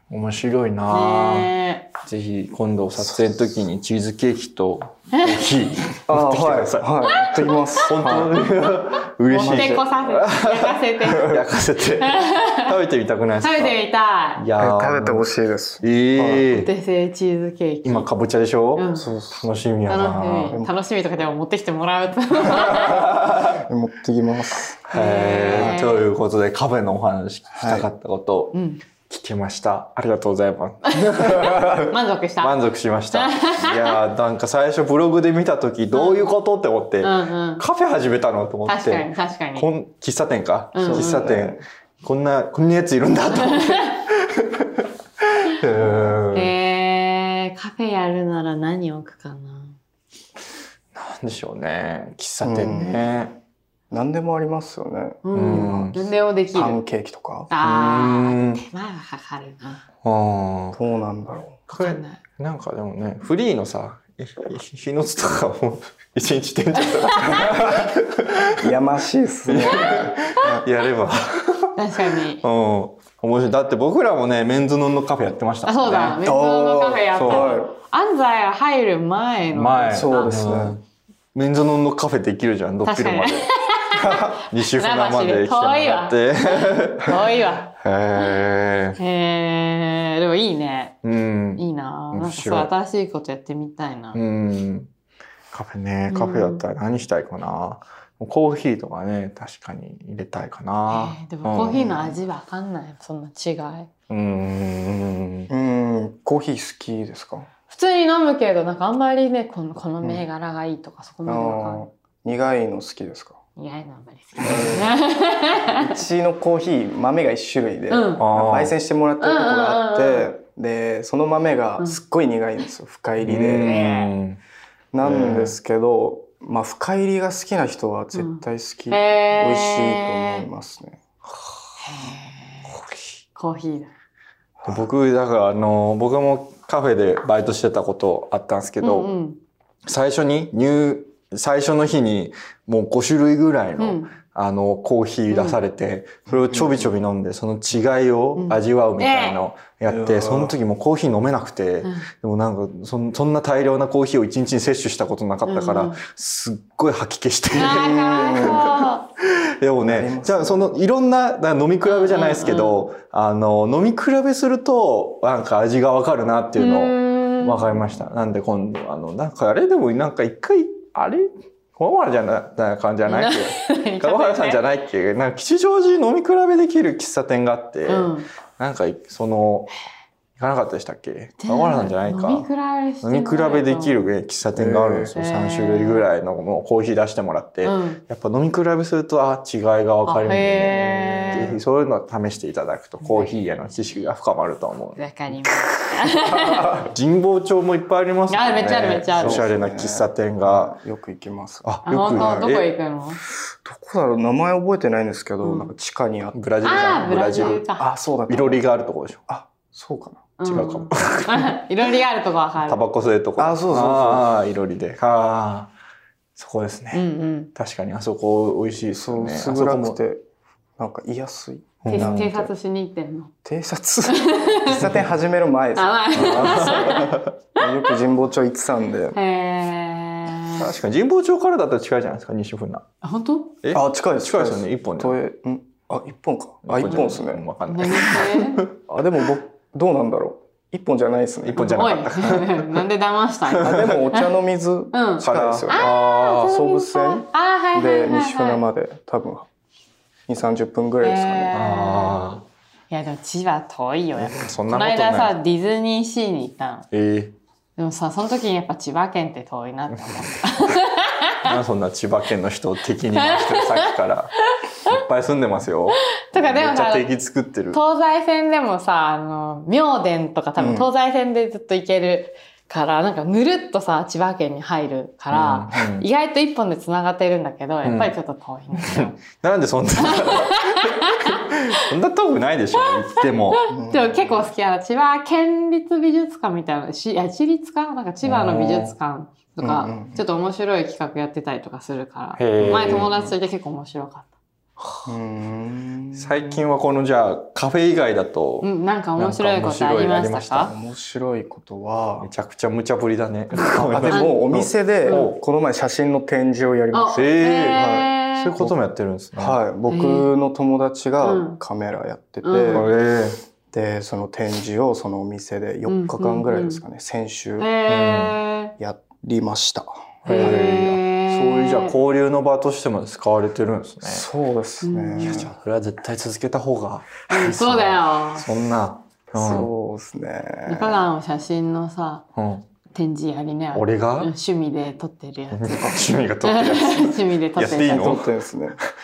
面白いな、ねぜひ今度撮影の時にチーズケーキとコーヒー持あっはてきてくいださい。はい持ってきます。本当にえ。嬉持しいってでこさせて、焼かせて。食焼かせて食べてみたくないですかべてみたいい。やー食べてほしいです。ええ手製チーズケーキ。今かぼちゃでしょ、うんそうそう。楽しみやな楽しみ。楽しみとかでも持ってきてもらうと。持ってきます。へへえーということでカフェのお話聞きたかったことを うん。聞けました、ありがとうございます満足した。満足しましたいやーなんか最初ブログで見た時どういうことって思って、うんうん。カフェ始めたのと思っ確かにて確かに。こん喫茶店か、うん喫茶店こんなこんなやついるんだと思って うーんえー、カフェやるなら何置くかな。なんでしょうね喫茶店ね、何でもありますよね。うん。うん何でもできる。パンケーキとか。あうんー、手間がかかるな。うん、どうなんだろこれわかんないなんかでもねフリーのさえひ日のつとかも 一日店長とかう。やましいっすね。 やればうん確か に。面白いだって僕らもねメンズノンのカフェやってましたもあ、んねそうだ。メンズのカフェやったそうの。安西入る前の。前そうですねんメンズノンのカフェできるじゃんどっぴろまで 西船まで来てもらってへ遠いわ。えへー、でもいいね。うんいいな。なん面かそう、白い新しいことやってみたいな。うんカフェねカフェだったら何したいかな、コーヒーとかね確かに入れたいかな、えーでもコーヒーの味わかんない。そんな違い。うんうんうん。コーヒー好きですか。普通に飲むけど、なんかあんまりね、この、この銘柄がいいとか、そこあまでわかんないの。苦いの好きですか。苦いのあんまり好きですね。うちのコーヒー豆が一種類 で、うんあー焙煎してもらってるとこがあって、うんうんうんでその豆がすっごい苦いんですよ深入りで、うんなんですけど、まあ深入りが好きな人は絶対好き、うんへー美味しいと思いますねコーヒコーヒーだ。ー僕だからあの僕もカフェでバイトしてたことあったんですけど、うんうん最初に入最初の日にもう5種類ぐらいの、うんあのコーヒー出されて、それをちょびちょび飲んでその違いを味わうみたいのをやって、うんねえその時もコーヒー飲めなくて、でもなんかそんそんな大量なコーヒーを一日に摂取したことなかったから、うんすっごい吐き気して。あーかわい でもありますねね、じゃあそのいろんなだから飲み比べじゃないですけど、あの飲み比べするとなんか味がわかるなってそういううのーをんわかりました。なんで今度あのなんかあれでもなんか一回あれ小原じゃなな感じじゃないっけ？小原さんじゃないっけ？なんか吉祥寺飲み比べできる喫茶店があって、うんなんかその行かなかったでしたっけ？小原さんじゃないか。飲み比べして飲みない比とべできる、ね、喫茶店があるんですよ。へー3種類ぐらいのもうコーヒー出してもらって。うんやっぱ飲み比べするとあ違いがわかるんであへねーぜひそういうのを試していただくとコーヒーへの知識が深まると思うわかります。神保町もいっぱいありますもんねあめっちゃあるめっちゃあるおしゃれな喫茶店がよく行きますどああ、よく本当どこえ行くのこだろう名前覚えてないんですけど、うんなんか地下にあってブラジルじゃあんー、ブラジブルか。あそうだいろりがあるとこでしょあそうかな違うかも うん。いろりがあるとこわかる。タバコ吸えるとこあそうそうそうあーいろりであーそこですね、うん確かにあそこ美味しいですよそうねすあぐそこらもくてなんか言いやすいうん。うん偵察しに行ってんの。偵察喫茶店始める前ですあ、よく神保町行ってたんでまあ。へー。確かに神保町からだったら近いじゃないですか西船あ 本当 えあ近いです近いですよね一本で都営んあ一本かあ一本ですね分かんない何それあでも僕どうなんだろう一本じゃないですね一本じゃなおかいっ た、なんで騙したのあでもお茶 の水うん。近いですよねあー総武線あー、はいはいはいではい。西船まで多分2三3 0分ぐらいですかへねーあーいやでも千葉遠いよやっぱそんこなのことない間さディズニーシーに行ったのえでもさその時にやっぱ千葉県って遠いなって思っえなんでそんな千葉県の人を敵に回してるさっき から。いっぱい住んでますよ。とかでめっもちゃさ敵作ってる。東西線でもさあの妙殿とか多分うん東西線でずっと行けるから、なんかぬるっとさ、千葉県に入るから、うんうん意外と一本で繋がってるんだけど、やっぱりちょっと遠いんですよ。なんでそん なそんな遠くないでしょ行ってもでも結構好きやな。千葉県立美術館みたいな、しいや、市立かなんか千葉の美術館とか、うんうんちょっと面白い企画やってたりとかするから、へー前友達といて結構面白かっうん最近はこのじゃあカフェ以外だとた。うん、なんか面白いことありなまんか面白いのありまししたたか面白いことはめちゃくちゃ無茶ぶりだ ねあでもお店でうこの前写真の展示をやりましえーへーそういうこともやってるんですねた。はい、僕の友達がカメラやってて、えうーでその展示をそのお店で4日間ぐらいですかね、先週へやりました。ーへーそういうじゃあ交流の場としても使われてるんですねそうですね。うんいやじゃあそれは絶対続けた方がうんそうだよ。そんな、うんそうですね。中川の写真のさ、うん、展示やりね。俺がうん趣味で撮ってるや つ。趣味がとってるやつ趣味で撮っやてるっていいやつ。の撮ってんですね。